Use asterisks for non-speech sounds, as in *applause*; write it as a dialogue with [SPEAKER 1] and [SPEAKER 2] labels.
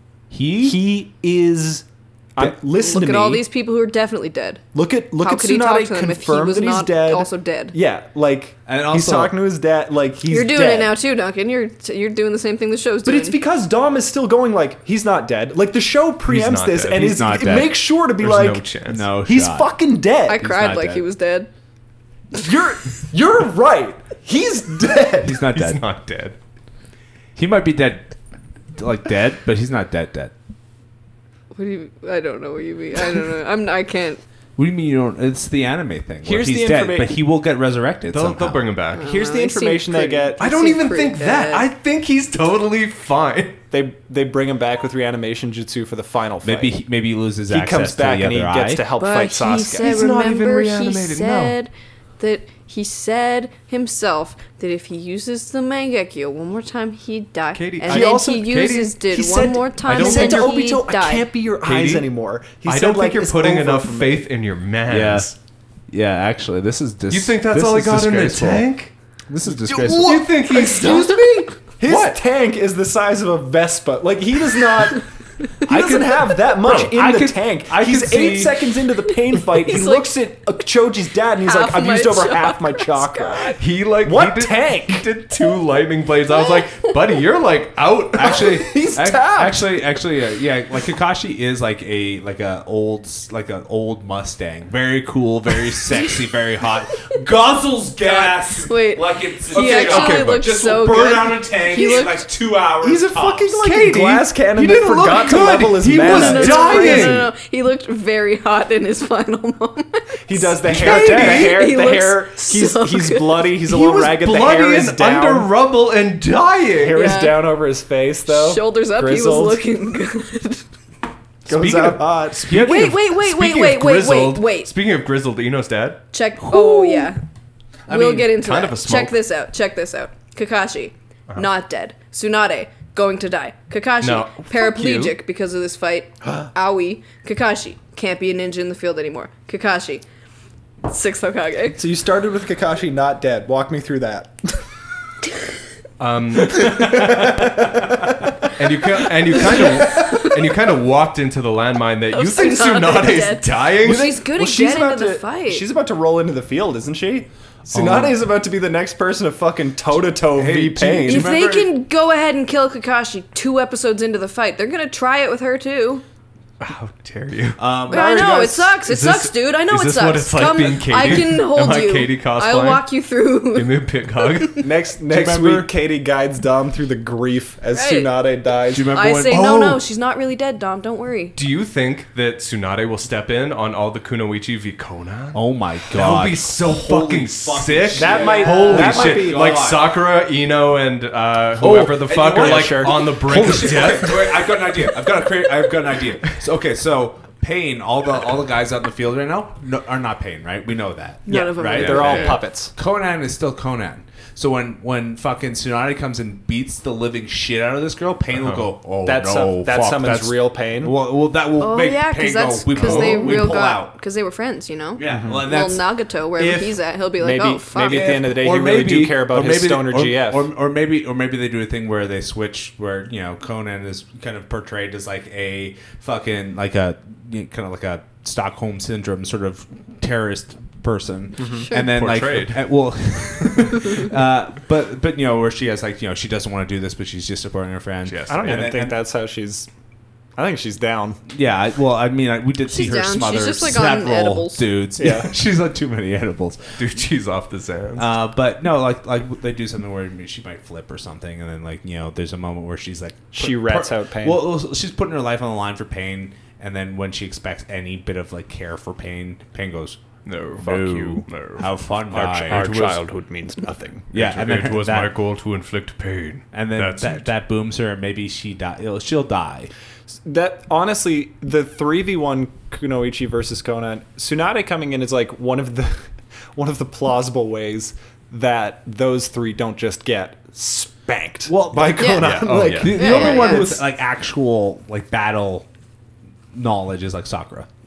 [SPEAKER 1] he
[SPEAKER 2] he is I'm,
[SPEAKER 1] Dead.
[SPEAKER 2] listen
[SPEAKER 3] Look
[SPEAKER 2] to me
[SPEAKER 3] at all these people who are definitely dead.
[SPEAKER 2] look at look
[SPEAKER 3] How
[SPEAKER 2] at
[SPEAKER 3] could he talk
[SPEAKER 2] Tsunade
[SPEAKER 3] to them if he
[SPEAKER 2] confirmed
[SPEAKER 3] was
[SPEAKER 2] that he's
[SPEAKER 3] not
[SPEAKER 2] dead
[SPEAKER 3] also dead?
[SPEAKER 2] yeah like
[SPEAKER 1] And
[SPEAKER 2] he's
[SPEAKER 1] also-
[SPEAKER 2] talking to his dad like he's
[SPEAKER 3] You're doing
[SPEAKER 2] dead.
[SPEAKER 3] it now too, Duncan. You're you're doing the same thing the show's
[SPEAKER 2] but
[SPEAKER 3] doing.
[SPEAKER 2] it's because Dom is still going like he's not dead. Like the show preempts
[SPEAKER 4] not
[SPEAKER 2] this
[SPEAKER 4] dead.
[SPEAKER 2] and
[SPEAKER 1] He's
[SPEAKER 2] is
[SPEAKER 1] not
[SPEAKER 2] it
[SPEAKER 1] dead.
[SPEAKER 2] makes sure to be
[SPEAKER 4] there's
[SPEAKER 2] like
[SPEAKER 4] no chance.
[SPEAKER 1] no
[SPEAKER 2] he's
[SPEAKER 1] shot.
[SPEAKER 2] fucking dead.
[SPEAKER 3] I cried
[SPEAKER 1] not
[SPEAKER 3] like
[SPEAKER 1] dead.
[SPEAKER 3] he was dead.
[SPEAKER 2] *laughs* You're you're right. He's dead.
[SPEAKER 1] He's not
[SPEAKER 4] He's
[SPEAKER 1] dead.
[SPEAKER 4] not dead.
[SPEAKER 1] He might be dead, like dead, but he's not dead. Dead.
[SPEAKER 3] What do you? I don't know what you mean. I don't know. I'm.
[SPEAKER 2] *laughs*
[SPEAKER 3] I can't.
[SPEAKER 1] What do you mean you don't? It's the anime thing. Where
[SPEAKER 2] Here's
[SPEAKER 1] he's
[SPEAKER 2] the
[SPEAKER 1] dead,
[SPEAKER 2] informa-
[SPEAKER 1] but he will get resurrected.
[SPEAKER 4] They'll,
[SPEAKER 1] somehow.
[SPEAKER 4] they'll bring him back.
[SPEAKER 2] Here's the
[SPEAKER 3] Well, Mm. he seemed
[SPEAKER 2] information they
[SPEAKER 3] pretty-
[SPEAKER 2] get.
[SPEAKER 4] I
[SPEAKER 3] he
[SPEAKER 4] don't
[SPEAKER 3] seemed
[SPEAKER 4] even
[SPEAKER 3] pretty
[SPEAKER 4] think that.
[SPEAKER 3] dead.
[SPEAKER 4] I think he's totally fine.
[SPEAKER 2] They they bring him back with reanimation jutsu for the final fight.
[SPEAKER 1] Maybe he, maybe he loses
[SPEAKER 2] he
[SPEAKER 1] access
[SPEAKER 2] comes back
[SPEAKER 1] to the
[SPEAKER 2] and he
[SPEAKER 1] other
[SPEAKER 2] gets
[SPEAKER 1] eye.
[SPEAKER 2] to help fight Sasuke.
[SPEAKER 3] he said,
[SPEAKER 4] He's not even
[SPEAKER 3] remember, he
[SPEAKER 4] reanimated, no.
[SPEAKER 3] said that he said himself that if he uses the Mangekyo one more time, he'd die.
[SPEAKER 4] Katie,
[SPEAKER 3] and
[SPEAKER 4] I- He
[SPEAKER 3] then
[SPEAKER 2] also-
[SPEAKER 3] he
[SPEAKER 2] Katie,
[SPEAKER 3] uses
[SPEAKER 2] he
[SPEAKER 3] did
[SPEAKER 2] said-
[SPEAKER 3] one more time,
[SPEAKER 4] don't
[SPEAKER 2] he
[SPEAKER 3] and
[SPEAKER 2] said
[SPEAKER 3] then
[SPEAKER 2] to
[SPEAKER 3] he
[SPEAKER 2] Obito,
[SPEAKER 3] died.
[SPEAKER 2] "I can't be your eyes
[SPEAKER 4] Katie,
[SPEAKER 2] anymore." He
[SPEAKER 4] I
[SPEAKER 2] said,
[SPEAKER 4] don't think
[SPEAKER 2] like,
[SPEAKER 4] you're
[SPEAKER 2] "It's
[SPEAKER 4] putting
[SPEAKER 2] over
[SPEAKER 4] enough
[SPEAKER 2] for me."
[SPEAKER 4] faith in your
[SPEAKER 1] Yeah.
[SPEAKER 4] mans.
[SPEAKER 1] Yeah, actually, this is dis-
[SPEAKER 4] You think that's
[SPEAKER 1] this
[SPEAKER 4] all he
[SPEAKER 1] is
[SPEAKER 4] got in the
[SPEAKER 1] disgraceful.
[SPEAKER 4] tank?
[SPEAKER 1] This is disgraceful.
[SPEAKER 4] You think he's
[SPEAKER 2] Excuse me. His
[SPEAKER 1] What?
[SPEAKER 2] tank is the size of a Vespa. Like he does
[SPEAKER 3] *laughs*
[SPEAKER 2] not. He doesn't
[SPEAKER 1] could-
[SPEAKER 2] have that much
[SPEAKER 1] Bro,
[SPEAKER 2] in
[SPEAKER 1] I
[SPEAKER 2] the
[SPEAKER 1] could-
[SPEAKER 2] tank.
[SPEAKER 1] I
[SPEAKER 2] he's
[SPEAKER 1] could
[SPEAKER 2] eight
[SPEAKER 1] see-
[SPEAKER 2] seconds into the pain
[SPEAKER 3] *laughs*
[SPEAKER 2] fight. he
[SPEAKER 3] He's like,
[SPEAKER 2] looks at uh, Choji's dad and he's like,
[SPEAKER 3] "Half
[SPEAKER 2] "I've
[SPEAKER 3] my
[SPEAKER 2] used over half
[SPEAKER 3] *laughs*
[SPEAKER 2] my chakra."
[SPEAKER 4] He like
[SPEAKER 2] What
[SPEAKER 4] he did,
[SPEAKER 2] tank?
[SPEAKER 4] He did two lightning blades.
[SPEAKER 3] *gasps*
[SPEAKER 4] I was like, buddy, you're like out.
[SPEAKER 1] *laughs* Actually,
[SPEAKER 2] He's
[SPEAKER 1] ac-
[SPEAKER 2] tapped.
[SPEAKER 1] Actually, actually, uh, yeah. Like Kakashi is like a like a old s- like an old Mustang, very cool, very sexy, very hot. Guzzles gas.
[SPEAKER 3] Wait,
[SPEAKER 1] like it's
[SPEAKER 3] he actually
[SPEAKER 1] but
[SPEAKER 3] looks
[SPEAKER 1] just
[SPEAKER 3] so
[SPEAKER 1] will burn
[SPEAKER 3] good.
[SPEAKER 1] down a tank
[SPEAKER 3] He
[SPEAKER 1] in
[SPEAKER 3] looked-
[SPEAKER 1] like two hours.
[SPEAKER 2] He's a
[SPEAKER 1] tops.
[SPEAKER 2] fucking like
[SPEAKER 4] Katie,
[SPEAKER 2] glass
[SPEAKER 4] you
[SPEAKER 2] cannon that
[SPEAKER 4] didn't look
[SPEAKER 2] forgot not
[SPEAKER 1] could.
[SPEAKER 2] level his
[SPEAKER 1] He
[SPEAKER 2] mana.
[SPEAKER 1] was
[SPEAKER 2] It's
[SPEAKER 1] dying.
[SPEAKER 2] crazy.
[SPEAKER 3] no, no. He looked very hot in his final *laughs* moment.
[SPEAKER 2] He does the hair.
[SPEAKER 1] Katie!
[SPEAKER 2] The hair.
[SPEAKER 3] He
[SPEAKER 2] the
[SPEAKER 3] looks
[SPEAKER 2] hair. He's
[SPEAKER 3] so
[SPEAKER 2] he's
[SPEAKER 3] good.
[SPEAKER 2] bloody. He's a
[SPEAKER 1] he
[SPEAKER 2] little
[SPEAKER 1] was
[SPEAKER 2] ragged. The hair
[SPEAKER 1] bloody
[SPEAKER 2] is
[SPEAKER 1] and
[SPEAKER 2] down.
[SPEAKER 1] under rubble and dying.
[SPEAKER 2] hair
[SPEAKER 3] Yeah.
[SPEAKER 2] is down over his face though.
[SPEAKER 3] Shoulders up,
[SPEAKER 2] Grizzled.
[SPEAKER 3] he was looking good. *laughs*
[SPEAKER 2] Goes
[SPEAKER 4] Speaking
[SPEAKER 2] out
[SPEAKER 4] of-
[SPEAKER 2] hot.
[SPEAKER 4] Speaking
[SPEAKER 3] Wait,
[SPEAKER 4] of-
[SPEAKER 3] wait, wait,
[SPEAKER 4] speaking
[SPEAKER 3] wait,
[SPEAKER 4] of
[SPEAKER 3] wait, wait, wait,
[SPEAKER 4] grizzled-
[SPEAKER 3] wait.
[SPEAKER 4] Speaking of grizzled, Eno's dad.
[SPEAKER 3] Check. Oh yeah, we'll
[SPEAKER 4] mean,
[SPEAKER 3] get into
[SPEAKER 4] kind
[SPEAKER 3] that.
[SPEAKER 4] of a smoke. Uh-huh.
[SPEAKER 3] Check this out. Check this out. Kakashi, not dead. Tsunade, going to die. Kakashi,
[SPEAKER 4] No. Fuck
[SPEAKER 3] paraplegic
[SPEAKER 4] you.
[SPEAKER 3] because of
[SPEAKER 4] *gasps*
[SPEAKER 3] this fight. Aoi, Kakashi can't be a ninja in the field anymore. Kakashi, sixth Hokage.
[SPEAKER 2] So you started with Kakashi not dead. Walk me through that.
[SPEAKER 4] Um, and you ki- and
[SPEAKER 3] *laughs*
[SPEAKER 4] you kind of and you kind of walked into the landmine that
[SPEAKER 3] Of
[SPEAKER 4] you think
[SPEAKER 3] Tsunade's death.
[SPEAKER 4] Tsunade's dying.
[SPEAKER 3] She's good at getting
[SPEAKER 2] about
[SPEAKER 3] to the
[SPEAKER 2] to-
[SPEAKER 3] fight.
[SPEAKER 2] She's about to roll into the field, isn't she? Oh. Tsunade is about to be the next person to fucking toe to toe
[SPEAKER 1] Hey,
[SPEAKER 2] v
[SPEAKER 1] do-
[SPEAKER 2] Pain.
[SPEAKER 1] do you
[SPEAKER 3] If they can go ahead and kill Kakashi two episodes into the fight, they're gonna try it with her too.
[SPEAKER 4] How dare
[SPEAKER 3] Oh.
[SPEAKER 4] you?
[SPEAKER 1] Um,
[SPEAKER 3] I
[SPEAKER 1] Naruto
[SPEAKER 3] know it
[SPEAKER 1] guys-
[SPEAKER 3] sucks. It
[SPEAKER 4] is this-
[SPEAKER 3] sucks, dude. I know
[SPEAKER 4] is
[SPEAKER 3] it
[SPEAKER 4] this
[SPEAKER 3] sucks.
[SPEAKER 4] what it's like
[SPEAKER 3] Come,
[SPEAKER 4] being Katie?
[SPEAKER 3] I can
[SPEAKER 4] *laughs*
[SPEAKER 3] hold
[SPEAKER 4] Am I
[SPEAKER 3] you.
[SPEAKER 4] Katie cosplaying?
[SPEAKER 3] I'll walk you
[SPEAKER 4] Give
[SPEAKER 3] through.
[SPEAKER 4] me a big hug.
[SPEAKER 2] next next
[SPEAKER 1] remember-
[SPEAKER 2] week, Katie guides Dom through the grief as
[SPEAKER 3] Right.
[SPEAKER 2] Tsunade dies.
[SPEAKER 1] Do you remember
[SPEAKER 3] I
[SPEAKER 1] when-
[SPEAKER 3] say
[SPEAKER 1] Oh!
[SPEAKER 3] no, no. She's not really dead, Dom. Don't worry.
[SPEAKER 4] Do you think that Tsunade will step in on all the Kunoichi v Kona?
[SPEAKER 1] Oh my god.
[SPEAKER 4] that
[SPEAKER 1] *laughs*
[SPEAKER 4] would be so fucking, sick.
[SPEAKER 1] shit.
[SPEAKER 2] That might-
[SPEAKER 4] holy
[SPEAKER 2] that might
[SPEAKER 4] shit.
[SPEAKER 2] be-
[SPEAKER 4] like
[SPEAKER 1] God.
[SPEAKER 4] Sakura, Ino, and uh, whoever the
[SPEAKER 1] Oh, and you
[SPEAKER 4] fuck
[SPEAKER 1] know
[SPEAKER 4] are
[SPEAKER 1] what?
[SPEAKER 4] like
[SPEAKER 1] Sure.
[SPEAKER 4] on the brink
[SPEAKER 1] Holy
[SPEAKER 4] of
[SPEAKER 1] shit.
[SPEAKER 4] death.
[SPEAKER 1] Okay, wait, I've got an idea. I've got a crea- I've got an idea. So, okay, so Pain, all the all the guys out in the field right now no, are not Pain, right? We know that.
[SPEAKER 3] None of them
[SPEAKER 1] right?
[SPEAKER 3] are.
[SPEAKER 2] They're all
[SPEAKER 4] Yeah.
[SPEAKER 2] puppets.
[SPEAKER 1] Conan is still Conan. So when when fucking Tsunade comes and beats the living shit out of this girl, Pain will go, "Oh
[SPEAKER 2] That's
[SPEAKER 1] no,
[SPEAKER 2] some- that
[SPEAKER 1] fuck,
[SPEAKER 2] summons
[SPEAKER 1] that's-
[SPEAKER 2] real pain."
[SPEAKER 1] Well, well, that will
[SPEAKER 3] Oh
[SPEAKER 1] make
[SPEAKER 3] yeah,
[SPEAKER 1] Pain
[SPEAKER 3] because
[SPEAKER 1] go.
[SPEAKER 3] that's
[SPEAKER 1] We
[SPEAKER 3] because
[SPEAKER 1] pull,
[SPEAKER 3] they
[SPEAKER 1] we
[SPEAKER 3] real
[SPEAKER 1] pull
[SPEAKER 3] got
[SPEAKER 1] out.
[SPEAKER 3] because they were friends, you know.
[SPEAKER 1] Yeah, well, and
[SPEAKER 3] Well,
[SPEAKER 1] that's
[SPEAKER 3] Nagato, wherever
[SPEAKER 1] if-
[SPEAKER 3] he's at, he'll be like,
[SPEAKER 2] maybe-
[SPEAKER 3] oh fuck.
[SPEAKER 2] maybe at the end of the day, he really do care about
[SPEAKER 1] or
[SPEAKER 2] his
[SPEAKER 1] maybe
[SPEAKER 2] stoner
[SPEAKER 1] they, or,
[SPEAKER 2] GF.
[SPEAKER 1] Or, or maybe, or maybe they do a thing where they switch, where you know Conan is kind of portrayed as like a fucking like a you know, kind of like a Stockholm syndrome sort of terrorist person,
[SPEAKER 3] Mm-hmm.
[SPEAKER 1] and then
[SPEAKER 4] Portrayed.
[SPEAKER 1] like uh, well, *laughs* uh, but but you know where she has like you know she doesn't want to do this, but she's just supporting her friend.
[SPEAKER 4] Yes.
[SPEAKER 2] I don't
[SPEAKER 4] And
[SPEAKER 2] even
[SPEAKER 1] then-
[SPEAKER 2] think
[SPEAKER 1] and-
[SPEAKER 2] that's how she's. I think she's down.
[SPEAKER 1] Yeah, I- well, I mean, I, we did see
[SPEAKER 3] She's
[SPEAKER 1] her
[SPEAKER 3] down. She's
[SPEAKER 1] smother
[SPEAKER 3] just, like, on
[SPEAKER 1] several
[SPEAKER 3] edibles.
[SPEAKER 1] dudes.
[SPEAKER 2] Yeah.
[SPEAKER 1] *laughs* she's on too many edibles.
[SPEAKER 4] Dude, she's off the sands.
[SPEAKER 1] Uh, but no, like like they do something where I mean, she might flip or something, and then like you know, there's a moment where she's like
[SPEAKER 2] She rats out Pain.
[SPEAKER 1] Well, well, she's putting her life on the line for pain, and then when she expects any bit of like care for pain, pain goes,
[SPEAKER 4] no, fuck
[SPEAKER 1] "No,
[SPEAKER 4] you. No.
[SPEAKER 1] have fun,
[SPEAKER 4] Our ch-
[SPEAKER 1] guy."
[SPEAKER 4] our
[SPEAKER 1] It was-
[SPEAKER 5] childhood means nothing.
[SPEAKER 1] yeah,
[SPEAKER 4] It-
[SPEAKER 1] and then
[SPEAKER 4] it was
[SPEAKER 1] that,
[SPEAKER 4] my goal to inflict pain.
[SPEAKER 1] and then
[SPEAKER 4] That's
[SPEAKER 1] that,
[SPEAKER 4] it.
[SPEAKER 1] that booms her, and maybe she die. She'll die.
[SPEAKER 2] That honestly, the three v one Kunoichi versus Conan Tsunade coming in is like one of the *laughs* one of the plausible ways that those three don't just get spanked
[SPEAKER 1] Well,
[SPEAKER 2] by
[SPEAKER 1] yeah.
[SPEAKER 2] Conan.
[SPEAKER 4] Yeah. Oh,
[SPEAKER 2] like
[SPEAKER 4] yeah.
[SPEAKER 1] The, the
[SPEAKER 3] Yeah,
[SPEAKER 1] only
[SPEAKER 3] yeah,
[SPEAKER 1] one
[SPEAKER 3] yeah.
[SPEAKER 1] with like actual like battle knowledge is like Sakura.